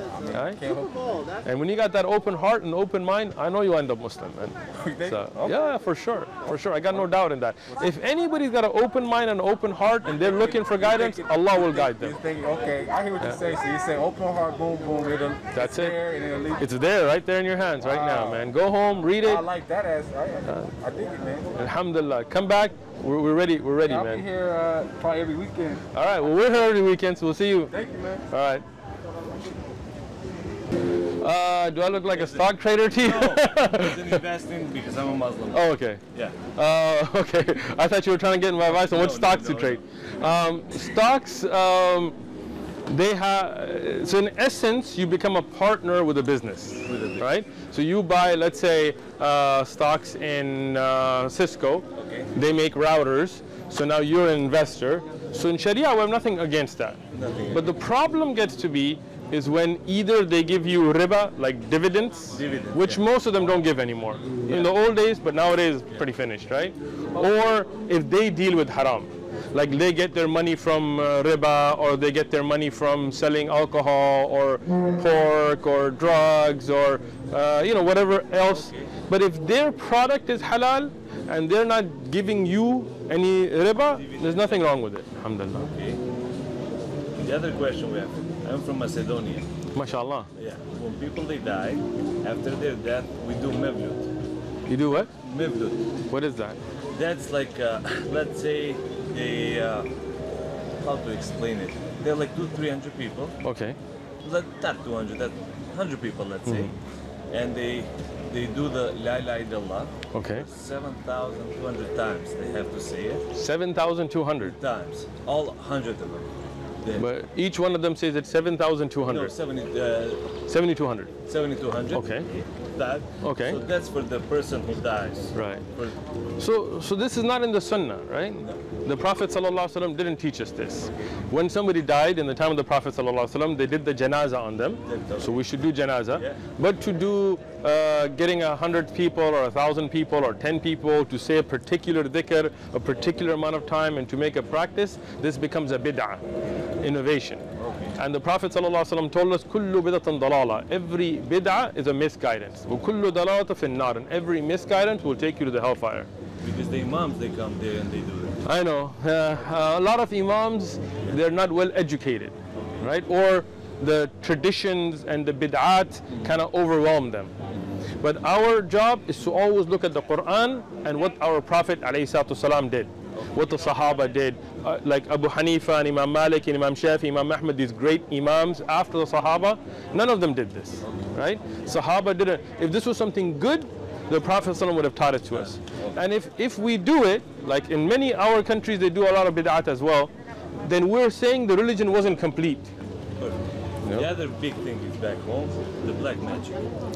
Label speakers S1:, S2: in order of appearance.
S1: Right? And when you got that open heart and open mind, I know you end up Muslim, man. So, yeah, for sure, for sure. I got no doubt in that. If anybody's got an open mind and open heart and they're looking for guidance, Allah will guide
S2: You
S1: them.
S2: think, okay, I hear what you're saying. So you say open heart, boom, boom, it'll,
S1: That's
S2: it's
S1: it.
S2: there and
S1: It's there, right there in your hands, right now, man. Go home, read it.
S2: I like that as I, I dig it, man.
S1: Alhamdulillah. Come back. We're, we're ready. We're ready, man.
S2: I'll be here uh, probably every weekend.
S1: All right. Well, we're here every weekend, so we'll see you.
S2: Thank you, man.
S1: All right. Uh, do I look like a stock trader to you?
S3: It's in investing because I'm a Muslim.
S1: oh, okay.
S3: Yeah.
S1: Uh, okay. I thought you were trying to get my advice on what
S3: No, no,
S1: stocks
S3: no,
S1: to trade. Um, stocks, um, they have. So in essence, you become a partner with a business,
S3: With a business.
S1: right? So you buy, let's say, uh, stocks in uh, Cisco.
S3: Okay.
S1: They make routers. So now you're an investor. So in Sharia, we have nothing against that.
S3: Nothing
S1: But the problem gets to be is when either they give you riba, like dividends,
S3: Dividends,
S1: which
S3: yeah.
S1: most of them don't give anymore. In the old days, but nowadays pretty finished, right? Or if they deal with haram, like they get their money from uh, riba, or they get their money from selling alcohol, or pork, or drugs, or uh, you know whatever else. But if their product is halal and they're not giving you any riba, there's nothing wrong with it. Alhamdulillah.
S3: Okay. The other question we have. I'm from Macedonia.
S1: mashallah
S3: Yeah. When people they die, after their death, we do mevlut.
S1: You do what?
S3: Mevlut.
S1: What is that?
S3: That's like, uh, let's say, a uh, how to explain it? They're like two, three hundred people.
S1: Okay.
S3: Let, that 200, that 100 people, let's say, and they they do the La ilaha illallah
S1: Okay.
S3: 7,200 times. They have to say it
S1: 7,200.
S3: times, all 100 of them. Then,
S1: But each one of them says it's 7,200.
S3: no, 70, uh,
S1: 7,200.
S3: 7,200.
S1: Okay.
S3: That.
S1: Okay.
S3: So that's for the person who dies.
S1: Right.
S3: For,
S1: So, so this is not in the Sunnah, right? The Prophet ﷺ didn't teach us this. When somebody died in the time of the Prophet ﷺ, they did the janazah on them. So we should do janazah.
S3: Yeah.
S1: But to do uh, getting a 100 people or a 1,000 people or 10 people to say a particular dhikr, a particular amount of time and to make a practice, this becomes a bid'ah, innovation. And the Prophet ﷺ told us, "Kullu بِدَةً dalala." Every bid'ah is a misguidance. وَكُلُّ ضَلَالَةً فِي And every misguidance will take you to the hellfire.
S3: Because the imams, they come there and they do that.
S1: I know. Uh, uh, a lot of imams, they're not well educated, right? Or the traditions and the bid'at kind of overwhelm them. But our job is to always look at the Quran and what our Prophet ﷺ did, what the Sahaba did, uh, like Abu Hanifa and Imam Malik and Imam Shafi, Imam Ahmad, these great imams after the Sahaba, none of them did this, right? Sahaba didn't. If this was something good, the Prophet ﷺ would have taught it to us. And if, if we do it, like in many our countries they do a lot of bid'at as well, then we're saying the religion wasn't complete.
S3: The other big thing is back home, the black magic.